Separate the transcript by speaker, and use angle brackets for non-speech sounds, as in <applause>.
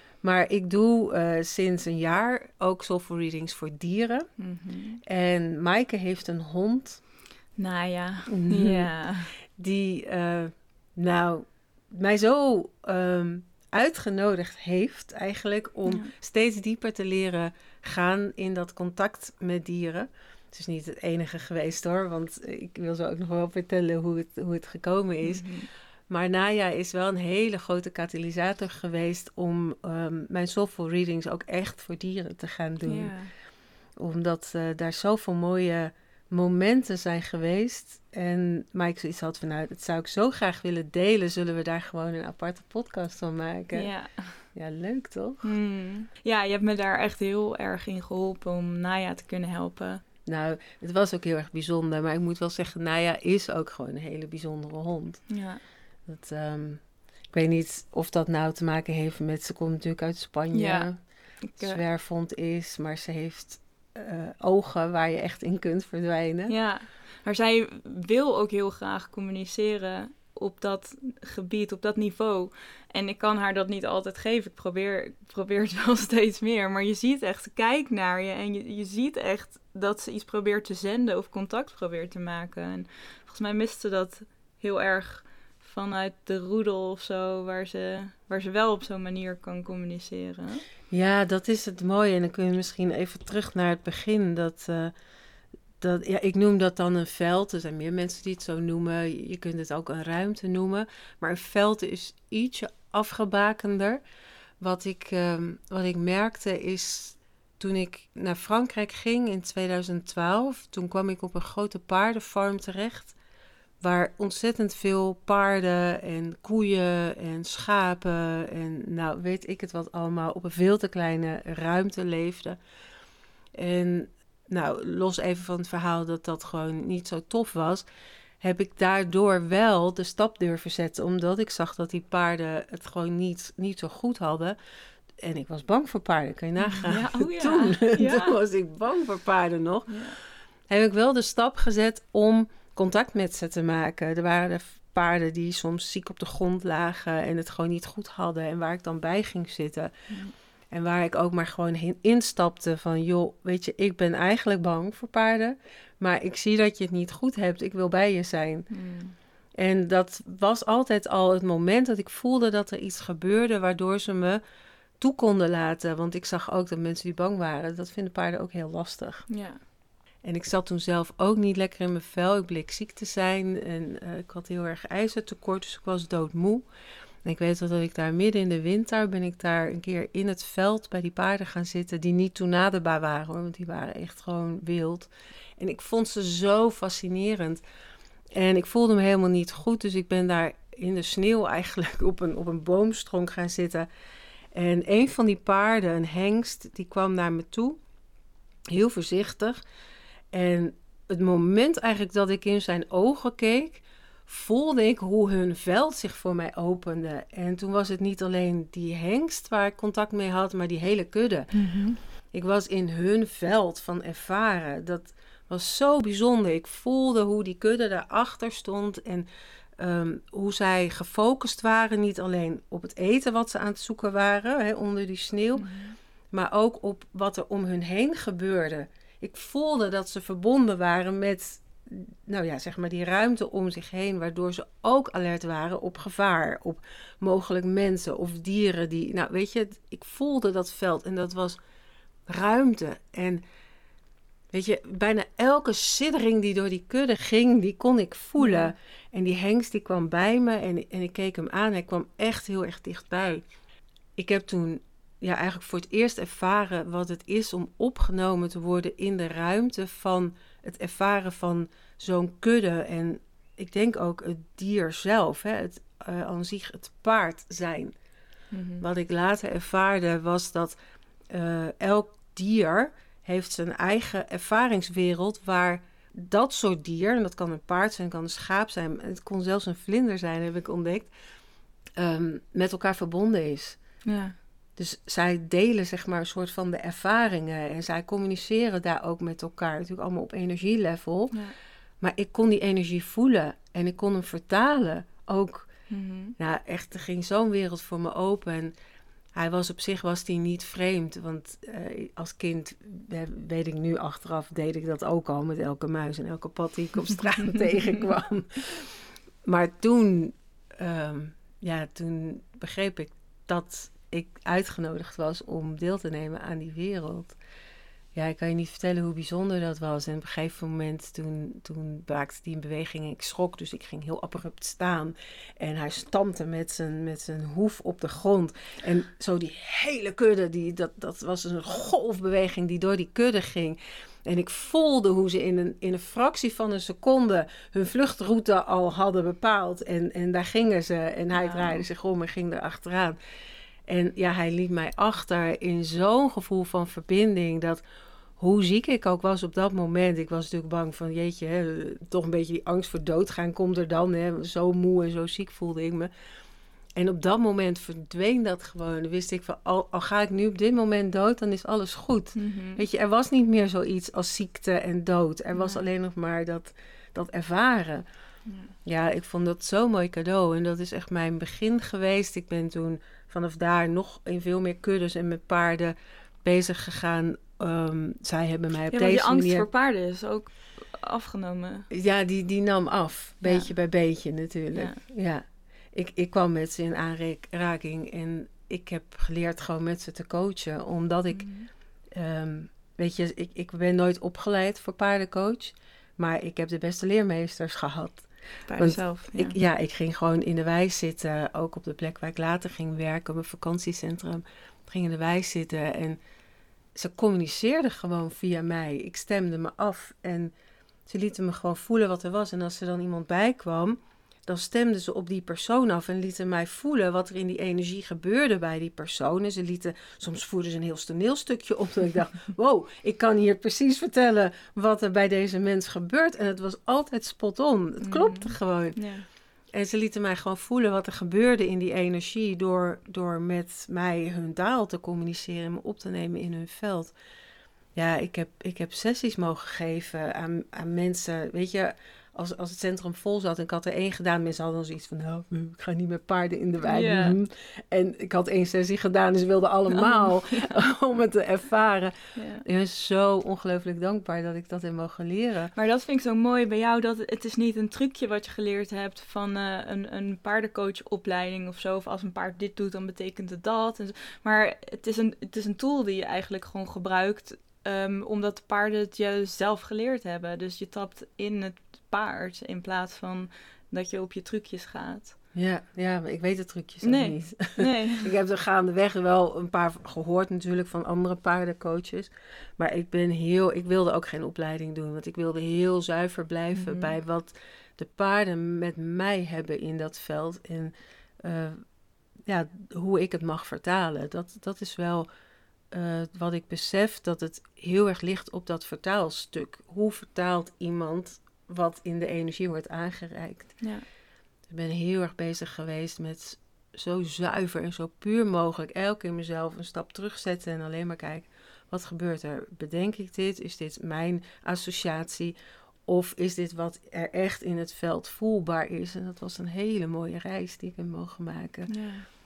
Speaker 1: Maar ik doe eh, sinds een jaar ook soulful readings voor dieren.
Speaker 2: Mhm.
Speaker 1: En Maaike heeft een hond
Speaker 2: Nou ja. <laughs> Ja.
Speaker 1: die, eh, nou, mij zo ehm, uitgenodigd heeft eigenlijk om
Speaker 2: Ja.
Speaker 1: steeds dieper te leren gaan in dat contact met dieren. Het is niet het enige geweest hoor, want ik wil zo ook nog wel vertellen hoe het, hoe het gekomen is.
Speaker 2: Mhm.
Speaker 1: Maar Naya is wel een hele grote katalysator geweest om ehm, mijn soulful readings ook echt voor dieren te gaan doen
Speaker 2: Ja.
Speaker 1: omdat eh, daar zoveel mooie momenten zijn geweest. En Mike zoiets had van, nou, dat zou ik zo graag willen delen. Zullen we daar gewoon een aparte podcast van maken? Ja,
Speaker 2: Ja.
Speaker 1: leuk toch?
Speaker 2: Hmm. ja, je hebt me daar echt heel erg in geholpen om Naya te kunnen helpen.
Speaker 1: Nou, het was ook heel erg bijzonder. Maar ik moet wel zeggen, Naya is ook gewoon een hele bijzondere hond.
Speaker 2: Ja.
Speaker 1: Dat, ehm, ik weet niet of dat nou te maken heeft met... Ze komt natuurlijk uit Spanje.
Speaker 2: Ja. Ik, eh,
Speaker 1: Zwerfhond is, maar ze heeft eh, ogen waar je echt in kunt verdwijnen.
Speaker 2: Ja, maar zij wil ook heel graag communiceren op dat gebied, op dat niveau. En ik kan haar dat niet altijd geven. Ik probeer, probeer het <laughs> wel steeds meer. Maar je ziet echt, ze kijkt naar je en je, je ziet echt dat ze iets probeert te zenden of contact probeert te maken. En volgens mij mist ze dat heel erg vanuit de roedel of zo, waar ze, waar ze wel op zo'n manier kan communiceren.
Speaker 1: Ja, dat is het mooie. En dan kun je misschien even terug naar het begin. Dat, eh, dat, ja, ik noem dat dan een veld. Er zijn meer mensen die het zo noemen. Je- kunt het ook een ruimte noemen. Maar een veld is ietsje afgebakender. Wat ik, ehm, wat ik merkte is toen ik naar Frankrijk ging in 2012. Toen kwam ik op een grote paardenfarm terecht. Waar ontzettend veel paarden en koeien en schapen en nou weet ik het wat allemaal op een veel te kleine ruimte leefden. En nou, los even van het verhaal dat dat gewoon niet zo tof was, heb ik daardoor wel de stap durven zetten, omdat ik zag dat die paarden het gewoon niet, niet zo goed hadden. En ik was bang voor paarden, kan je nagaan.
Speaker 2: Ja, oh <laughs> ja.
Speaker 1: Toen,
Speaker 2: Ja. <laughs>
Speaker 1: toen was ik bang voor paarden nog heb ik wel de stap gezet om contact met ze te maken. Er waren er paarden die soms ziek op de grond lagen en het gewoon niet goed hadden en waar ik dan bij ging zitten.
Speaker 2: Ja.
Speaker 1: En waar ik ook maar gewoon heen instapte van, joh, weet je, ik ben eigenlijk bang voor paarden, maar ik zie dat je het niet goed hebt. Ik wil bij je zijn.
Speaker 2: Mm.
Speaker 1: En dat was altijd al het moment dat ik voelde dat er iets gebeurde waardoor ze me toe konden laten. Want ik zag ook dat mensen die bang waren, dat vinden paarden ook heel lastig.
Speaker 2: Ja.
Speaker 1: En ik zat toen zelf ook niet lekker in mijn vel. Ik bleek ziek te zijn en eh, ik had heel erg ijzertekort, dus ik was doodmoe. En ik weet dat ik daar midden in de winter ben ik daar een keer in het veld bij die paarden gaan zitten die niet toenaderbaar waren hoor, want die waren echt gewoon wild. En ik vond ze zo fascinerend. En ik voelde me helemaal niet goed, dus ik ben daar in de sneeuw <laughs> eigenlijk op een, op een boomstronk gaan zitten. En een van die paarden, een hengst, die kwam naar me toe, heel voorzichtig. En het moment eigenlijk dat ik in zijn ogen keek, voelde ik hoe hun veld zich voor mij opende. En toen was het niet alleen die hengst waar ik contact mee had, maar die hele kudde. Ik was in hun veld van ervaren. Dat was zo bijzonder. Ik voelde hoe die kudde daarachter stond en ehm, hoe zij gefocust waren. Niet alleen op het eten wat ze aan het zoeken waren hè, onder die sneeuw, maar ook op wat er om hun heen gebeurde. Ik voelde dat ze verbonden waren met, nou ja, zeg maar die ruimte om zich heen, waardoor ze ook alert waren op gevaar, op mogelijk mensen of dieren die, nou weet je, ik voelde dat veld en dat was ruimte. En weet je, bijna elke siddering die door die kudde ging, die kon ik voelen. En die hengst die kwam bij me en, en ik keek hem aan. Hij kwam echt heel erg dichtbij. Ik heb toen ja, eigenlijk voor het eerst ervaren wat het is om opgenomen te worden in de ruimte van het ervaren van zo'n kudde. En ik denk ook het dier zelf, hè, het, eh, aan zich het paard zijn.
Speaker 2: Mhm.
Speaker 1: Wat ik later ervaarde was dat eh, elk dier heeft zijn eigen ervaringswereld waar dat soort dier, en dat kan een paard zijn, kan een schaap zijn, het kon zelfs een vlinder zijn, heb ik ontdekt, ehm, met elkaar verbonden is.
Speaker 2: Ja.
Speaker 1: Dus zij delen zeg maar een soort van de ervaringen en zij communiceren daar ook met elkaar, natuurlijk allemaal op energielevel.
Speaker 2: Ja.
Speaker 1: Maar ik kon die energie voelen en ik kon hem vertalen ook
Speaker 2: Mhm.
Speaker 1: nou, echt, er ging zo'n wereld voor me open. En hij was op zich was die niet vreemd. Want eh, als kind, weet ik nu achteraf, deed ik dat ook al met elke muis en elke pad die ik op straat <laughs> tegenkwam. Maar toen, ehm, ja, toen begreep ik dat ik uitgenodigd was om deel te nemen aan die wereld. Ja, ik kan je niet vertellen hoe bijzonder dat was. En op een gegeven moment toen, toen maakte hij een beweging en ik schrok. Dus ik ging heel abrupt staan. En hij stampte met zijn, met zijn hoef op de grond. En zo die hele kudde, die, dat, dat was een golfbeweging die door die kudde ging. En ik voelde hoe ze in een, in een fractie van een seconde hun vluchtroute al hadden bepaald. En, en daar gingen ze. En hij draaide zich om en ging er achteraan. En ja, hij liet mij achter in zo'n gevoel van verbinding. Dat hoe ziek ik ook was op dat moment. Ik was natuurlijk bang van, jeetje, hè, toch een beetje die angst voor doodgaan komt er dan. Hè. Zo moe en zo ziek voelde ik me. En op dat moment verdween dat gewoon. Dan wist ik van, al, al ga ik nu op dit moment dood, dan is alles goed.
Speaker 2: Mhm.
Speaker 1: Weet je, er was niet meer zoiets als ziekte en dood. Er was alleen nog maar dat, dat ervaren.
Speaker 2: Ja.
Speaker 1: Ja, ik vond dat zo'n mooi cadeau. En dat is echt mijn begin geweest. Ik ben toen vanaf daar nog in veel meer kuddes en met paarden bezig gegaan. Ehm, zij hebben mij op
Speaker 2: Ja,
Speaker 1: deze
Speaker 2: je angst
Speaker 1: manier...
Speaker 2: voor paarden is ook afgenomen.
Speaker 1: Ja, die, die nam af. Beetje
Speaker 2: Ja.
Speaker 1: bij beetje natuurlijk. Ja. Ik, ik kwam met ze in aanraking en ik heb geleerd gewoon met ze te coachen. Omdat ik,
Speaker 2: Mhm.
Speaker 1: ehm, weet je, ik, ik ben nooit opgeleid voor paardencoach. Maar ik heb de beste leermeesters gehad.
Speaker 2: Paarden
Speaker 1: want
Speaker 2: zelf. Ja.
Speaker 1: Ik, ja, ik ging gewoon in de wijs zitten. Ook op de plek waar ik later ging werken, op een vakantiecentrum. Ik ging in de wijs zitten en ze communiceerden gewoon via mij. Ik stemde me af en Ze lieten me gewoon voelen wat er was. En als er dan iemand bij kwam, dan stemden ze op die persoon af en lieten mij voelen wat er in die energie gebeurde bij die persoon. En ze lieten, soms voerden ze een heel toneelstukje op. Dat ik dacht, <laughs> wow, ik kan hier precies vertellen wat er bij deze mens gebeurt. En het was altijd spot on. Het klopte
Speaker 2: Mm.
Speaker 1: gewoon.
Speaker 2: Ja.
Speaker 1: En ze lieten mij gewoon voelen wat er gebeurde in die energie door, door met mij hun taal te communiceren en me op te nemen in hun veld. Ja, ik heb, ik heb sessies mogen geven aan, aan mensen. Weet je, als, als het centrum vol zat en ik had er één gedaan, mensen hadden dan zoiets van, nou, ik ga niet met paarden in de wei. Mhm. En ik had één sessie gedaan en ze wilden allemaal <laughs> om het te ervaren. Ik ben zo ongelooflijk dankbaar dat ik dat heb mogen leren.
Speaker 2: Maar dat vind ik zo mooi bij jou, dat het is niet een trucje wat je geleerd hebt van eh, een, een paardencoachopleiding of zo. Of als een paard dit doet, dan betekent het dat. En. Maar het is, een, het is een tool die je eigenlijk gewoon gebruikt, ehm, omdat de paarden het je zelf geleerd hebben. Dus je tapt in het paard in plaats van dat je op je trucjes gaat.
Speaker 1: Ja, ja, maar ik weet de trucjes
Speaker 2: Nee.
Speaker 1: niet.
Speaker 2: Nee. <laughs>
Speaker 1: Ik heb er gaandeweg wel een paar gehoord natuurlijk van andere paardencoaches. Maar ik ben heel, ik wilde ook geen opleiding doen. Want ik wilde heel zuiver blijven
Speaker 2: Mhm.
Speaker 1: bij wat de paarden met mij hebben in dat veld. En eh, ja, hoe ik het mag vertalen. Dat, dat is wel eh, wat ik besef, dat het heel erg ligt op dat vertaalstuk. Hoe vertaalt iemand wat in de energie wordt aangereikt?
Speaker 2: Ja.
Speaker 1: Ik ben heel erg bezig geweest met zo zuiver en zo puur mogelijk elke keer mezelf een stap terugzetten en alleen maar kijken, wat gebeurt er? Bedenk ik dit? Is dit mijn associatie? Of is dit wat er echt in het veld voelbaar is? En dat was een hele mooie reis die ik heb mogen maken.
Speaker 2: Ja.